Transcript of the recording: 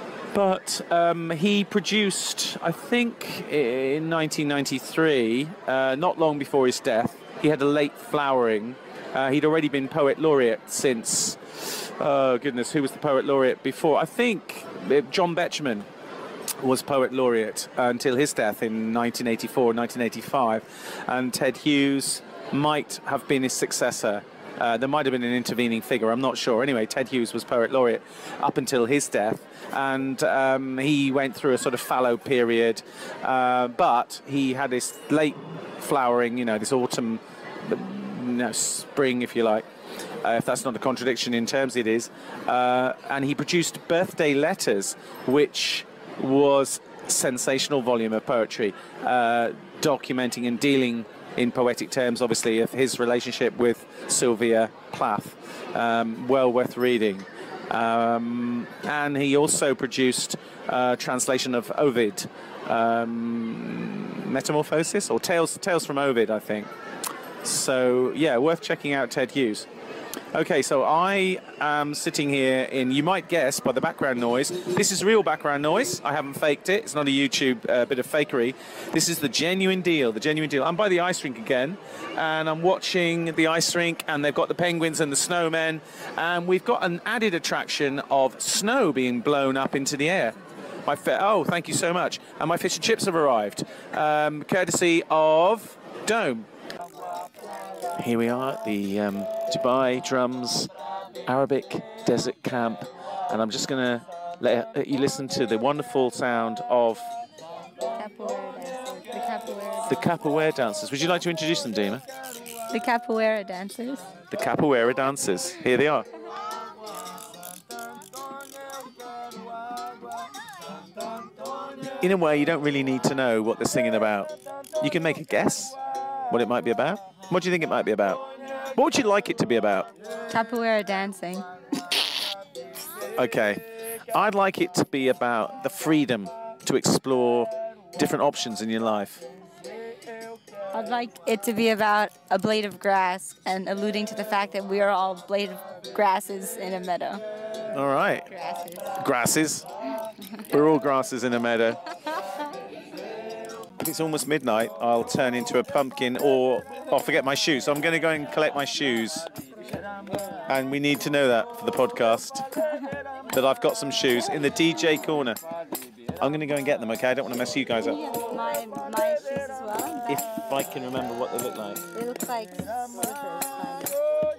But um, he produced, I think, in 1993, uh, not long before his death, he had a late flowering. Uh, he'd already been poet laureate since, oh goodness, who was the poet laureate before? I think uh, John Betjeman. was poet laureate until his death in 1984, 1985, and Ted Hughes might have been his successor. Uh, there might have been an intervening figure, I'm not sure. Anyway, Ted Hughes was poet laureate up until his death, and um, he went through a sort of fallow period, uh, but he had this late flowering, you know, this autumn, you know, spring, if you like. Uh, if that's not a contradiction in terms, it is. Uh, and he produced birthday letters, which was sensational volume of poetry, uh, documenting and dealing in poetic terms, obviously, of his relationship with Sylvia Plath. Um, well worth reading. Um, and he also produced a translation of Ovid, um, Metamorphosis, or Tales, Tales from Ovid, I think. So, yeah, worth checking out Ted Hughes. Okay, so I am sitting here in, you might guess by the background noise, this is real background noise. I haven't faked it. It's not a YouTube uh, bit of fakery. This is the genuine deal, the genuine deal. I'm by the ice rink again, and I'm watching the ice rink, and they've got the penguins and the snowmen, and we've got an added attraction of snow being blown up into the air. My oh, thank you so much. And my fish and chips have arrived, um, courtesy of Dome. Here we are at the um, Dubai Drums Arabic Desert Camp, and I'm just going to let, you listen to the wonderful sound of Capoeira. The capoeira. the capoeira dancers. Would you like to introduce them, Dima? The capoeira dancers. The capoeira dancers. Here they are. In a way, you don't really need to know what they're singing about. You can make a guess what it might be about. What do you think it might be about? What would you like it to be about? Capoeira dancing. Okay. I'd like it to be about the freedom to explore different options in your life. I'd like it to be about a blade of grass and alluding to the fact that we are all blade of grasses in a meadow. All right. Grasses. Grasses. We're all grasses in a meadow. If it's almost midnight, I'll turn into a pumpkin or I'll forget my shoes. So I'm going to go and collect my shoes. And we need to know that for the podcast that I've got some shoes in the DJ corner. I'm going to go and get them, okay? I don't want to mess you guys up. My, my shoes as well. If I can remember what they look like. They look like.